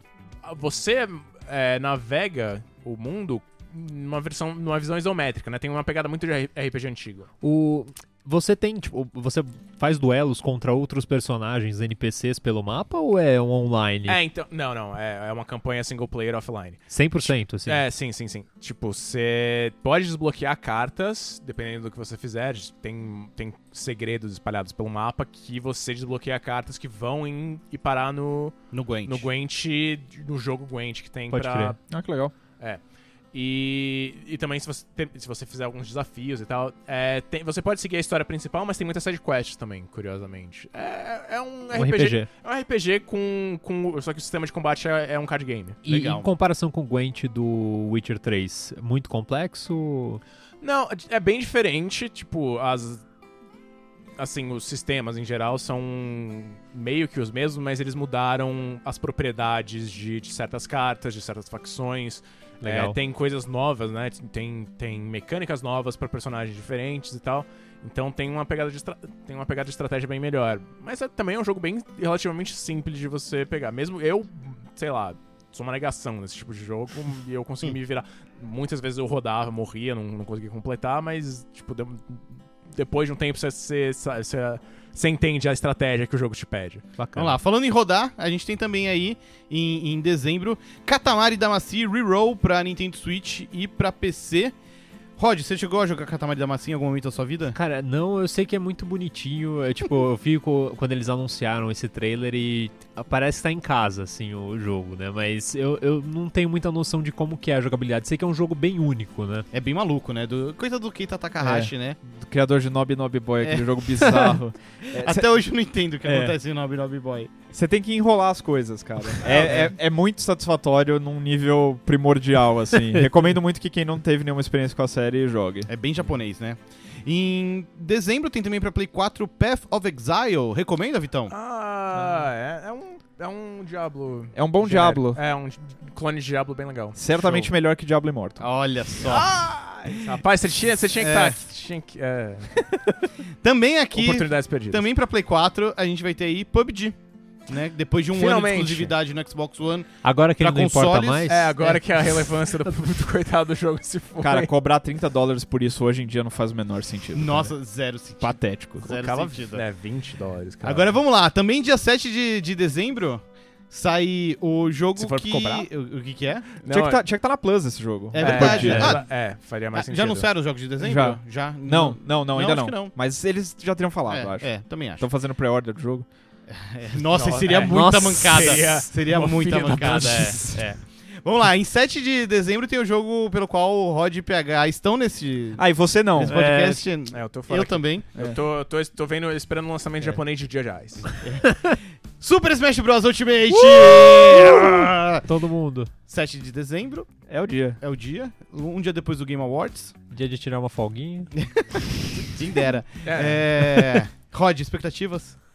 Você é, navega o mundo numa versão. numa visão isométrica, né? Tem uma pegada muito de RPG antigo. O, você tem, tipo, você faz duelos contra outros personagens, NPCs pelo mapa ou é um online? É, então. Não, não. É, é uma campanha single player offline. 100%, assim. É, sim, sim, sim. Tipo, você pode desbloquear cartas, dependendo do que você fizer. Tem, tem segredos espalhados pelo mapa que você desbloqueia cartas que vão em, e parar no, No Gwent. no Gwent, no jogo Gwent que tem Pode pra, crer. Ah, que legal. E, e também se você, te- se você fizer alguns desafios e tal, é, tem- você pode seguir a história principal, mas tem muita side quest também, curiosamente. É, é um, Um RPG, RPG. É um RPG com, com. Só que o sistema de combate é, é um card game. E Legal. em comparação com o Gwent do Witcher 3, muito complexo? Não, é bem diferente, tipo, as. Assim, os sistemas em geral são meio que os mesmos, mas eles mudaram as propriedades de, de certas cartas, de certas facções. Legal. É, tem coisas novas, né? Tem, tem mecânicas novas pra personagens diferentes e tal. Então tem uma pegada de estra- tem uma pegada de estratégia bem melhor. Mas é, também é um jogo bem relativamente simples de você pegar. Mesmo eu, sei lá, sou uma negação nesse tipo de jogo e eu consegui me virar. Muitas vezes eu rodava, morria, não, não conseguia completar, mas, tipo, de- depois de um tempo você, você, você, você entende a estratégia que o jogo te pede. Bacana. Vamos lá, falando em rodar, a gente tem também aí em, em dezembro Katamari Damacy Reroll pra Nintendo Switch e pra PC. Rod, você chegou a jogar Katamari Damacy em algum momento da sua vida? Cara, não, eu sei que é muito bonitinho. É tipo, eu fico quando eles anunciaram esse trailer e parece que tá em casa, assim, o jogo, né? Mas eu, eu não tenho muita noção de como que é a jogabilidade. Sei que é um jogo bem único, né? É bem maluco, né? Do, coisa do Keita Takahashi, né? Do criador de Nob Nob Boy, aquele jogo bizarro. Até hoje eu não entendo o que É. acontece no Nob Nob Boy. Você tem que enrolar as coisas, cara. É, é- é muito satisfatório num nível primordial, assim. Recomendo muito que quem não teve nenhuma experiência com a série jogue. É bem japonês, né? Em dezembro tem também pra Play 4 Path of Exile. Recomenda, Vitão? Ah, é, é um. É um Diablo. É um bom genérico. Diablo. É, um clone de Diablo bem legal. Certamente Show. melhor que Diablo Immortal. Olha só. Rapaz, você tinha, você tinha que É. estar. Tinha que. É, Também aqui, oportunidades perdidas. também pra Play 4, a gente vai ter aí PUBG. Né? Depois de um ano de Finalmente. exclusividade no Xbox One. Agora que Pra ele não importa consoles, mais. É, agora que a relevância do, do coitado do jogo se foi. Cara, cobrar 30 dólares por isso hoje em dia não faz o menor sentido. cara. Nossa, zero sentido. Patético. zero Colocava, sentido. né, 20 dólares, cara. Agora vamos lá. Também dia 7 de, de dezembro sai o jogo Se for que... cobrar? O, o que que é? Não, Tinha que tá, estar na Plus esse jogo. É verdade. É, Ah, é, faria mais Ah, sentido. já anunciaram os jogos de dezembro? Já. Não, não, não, Não, ainda acho não. que não. Mas eles já teriam falado, eu é, acho. é, também acho. Estão fazendo pré-order do jogo. É, Nossa, Então, Nossa, seria é. muita Nossa, mancada. Seria, seria uma muita filha da mancada, puta. é, é. Vamos lá, em 7 de dezembro tem o jogo pelo qual o Rod e o PH estão nesse, Ah, e você não. nesse podcast. É, eu tô fora Eu aqui. também. Eu tô, tô, tô vendo, esperando o lançamento japonês de Dia de Ais. Super Smash Bros. Ultimate! Uh! é. Todo mundo. 7 de dezembro É o dia. é o dia. Um dia depois do Game Awards. Dia de tirar uma folguinha. Quem dera. É. É, Rod, expectativas?